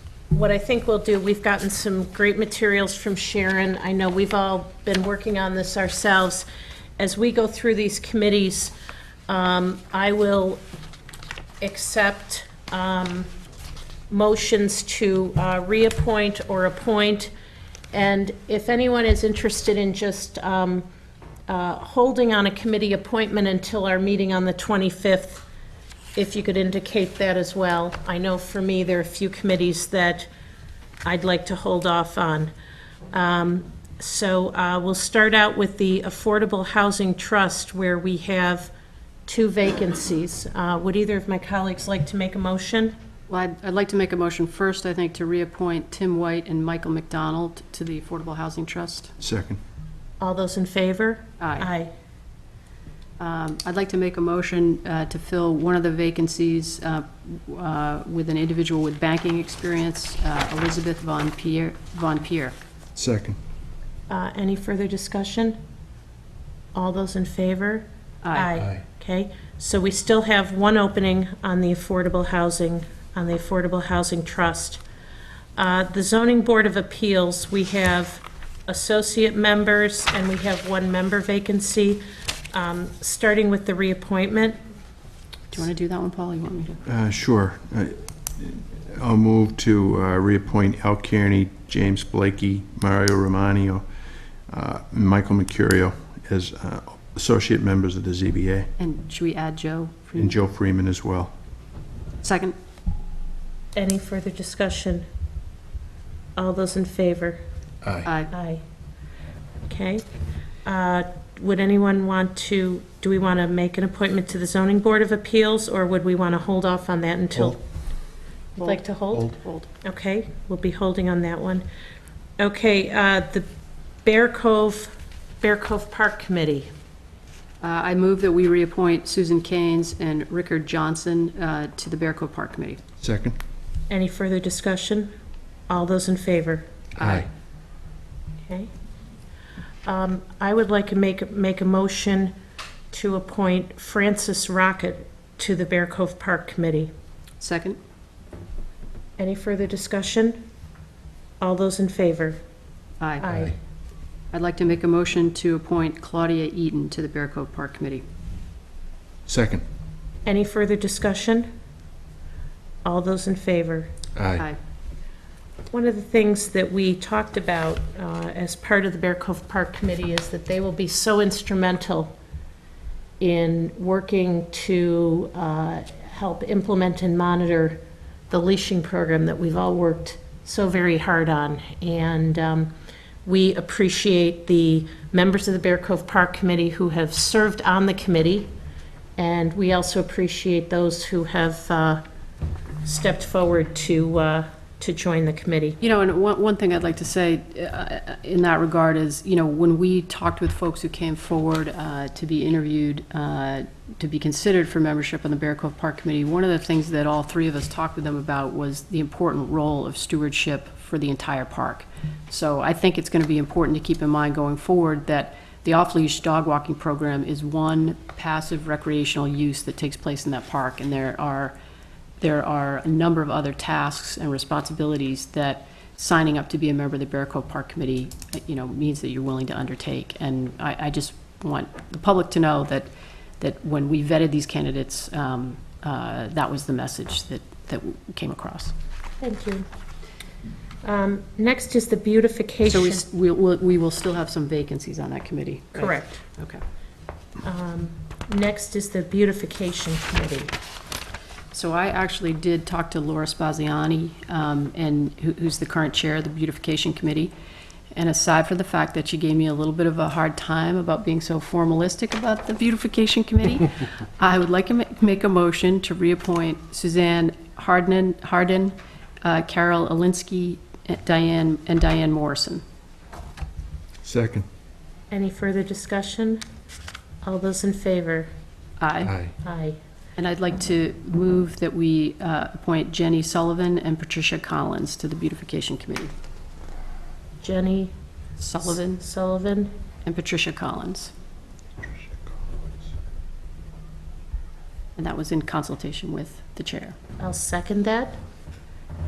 What I think we'll do, we've gotten some great materials from Sharon. I know we've all been working on this ourselves. As we go through these committees, um, I will accept um, motions to uh, reappoint or appoint. And if anyone is interested in just um, uh, holding on a committee appointment until our meeting on the 25th, if you could indicate that as well. I know for me, there are a few committees that I'd like to hold off on. Um, So uh, we'll start out with the Affordable Housing Trust, where we have two vacancies. Uh, Would either of my colleagues like to make a motion? Well, I'd, I'd like to make a motion first, I think, to reappoint Tim White and Michael McDonald to the Affordable Housing Trust. Second. All those in favor? Aye. Aye. Um, I'd like to make a motion uh, to fill one of the vacancies uh, uh, with an individual with banking experience, uh, Elizabeth Von Pierre, Von Pierre. Second. Uh, Any further discussion? All those in favor? Aye. Aye. Okay, so we still have one opening on the Affordable Housing, on the Affordable Housing Trust. Uh, The Zoning Board of Appeals, we have associate members, and we have one member vacancy, Um, starting with the reappointment. Do you want to do that one, Paul? You want me to? Uh, Sure. I- I'll move to uh, reappoint Al Kearney, James Blakey, Mario Romano, uh, Michael Mercurio as uh, associate members of the ZBA, And should we add Joe? for- and Joe Freeman as well. Second? Any further discussion? All those in favor? Aye. Aye. Okay. Uh, Would anyone want to, do we want to make an appointment to the Zoning Board of Appeals, or would we want to hold off on that until? You'd like to hold? Hold. Okay, we'll be holding on that one. Okay, uh, the Bear Cove, Bear Cove Park Committee. Uh, I move that we reappoint Susan Keynes and Rickard Johnson uh, to the Bear Cove Park Committee. Second. Any further discussion? All those in favor? Okay. Um, I would like to make, make a motion to appoint Francis Rocket to the Bear Cove Park Committee. Second? Any further discussion? All those in favor? Aye. I'd like to make a motion to appoint Claudia Eaton to the Bear Cove Park Committee. Second. Any further discussion? All those in favor? Aye. One of the things that we talked about uh, as part of the Bear Cove Park Committee is that they will be so instrumental in working to uh, help implement and monitor the leashing program that we've all worked so very hard on. And um, we appreciate the members of the Bear Cove Park Committee who have served on the committee, and we also appreciate those who have uh, stepped forward to, uh, to join the committee. You know, and one, one thing I'd like to say uh, in that regard is, you know, when we talked with folks who came forward uh, to be interviewed, uh, to be considered for membership on the Bear Cove Park Committee, one of the things that all three of us talked with them about was the important role of stewardship for the entire park. So I think it's going to be important to keep in mind going forward that the off-leash dog walking program is one passive recreational use that takes place in that park, and there are there are a number of other tasks and responsibilities that signing up to be a member of the Bear Cove Park Committee, you know, means that you're willing to undertake. And I, I just want the public to know that, that when we vetted these candidates, um, uh, that was the message that, that came across. Thank you. Um, Next is the beautification. So we, s- we will, we will still have some vacancies on that committee. right? Correct. Okay. Next is the beautification committee. So I actually did talk to Laura Spaziani, um, and who- who's the current chair of the Beautification Committee. And aside from the fact that she gave me a little bit of a hard time about being so formalistic about the Beautification Committee, I would like to ma- make a motion to reappoint Suzanne Hardin, Hardin, uh, Carol Alinsky, Diane, and Diane Morrison. Second. Any further discussion? All those in favor? Aye. Aye. And I'd like to move that we uh, appoint Jenny Sullivan and Patricia Collins to the Beautification Committee. Jenny Sullivan Sullivan. and Patricia Collins. And that was in consultation with the chair. I'll second that.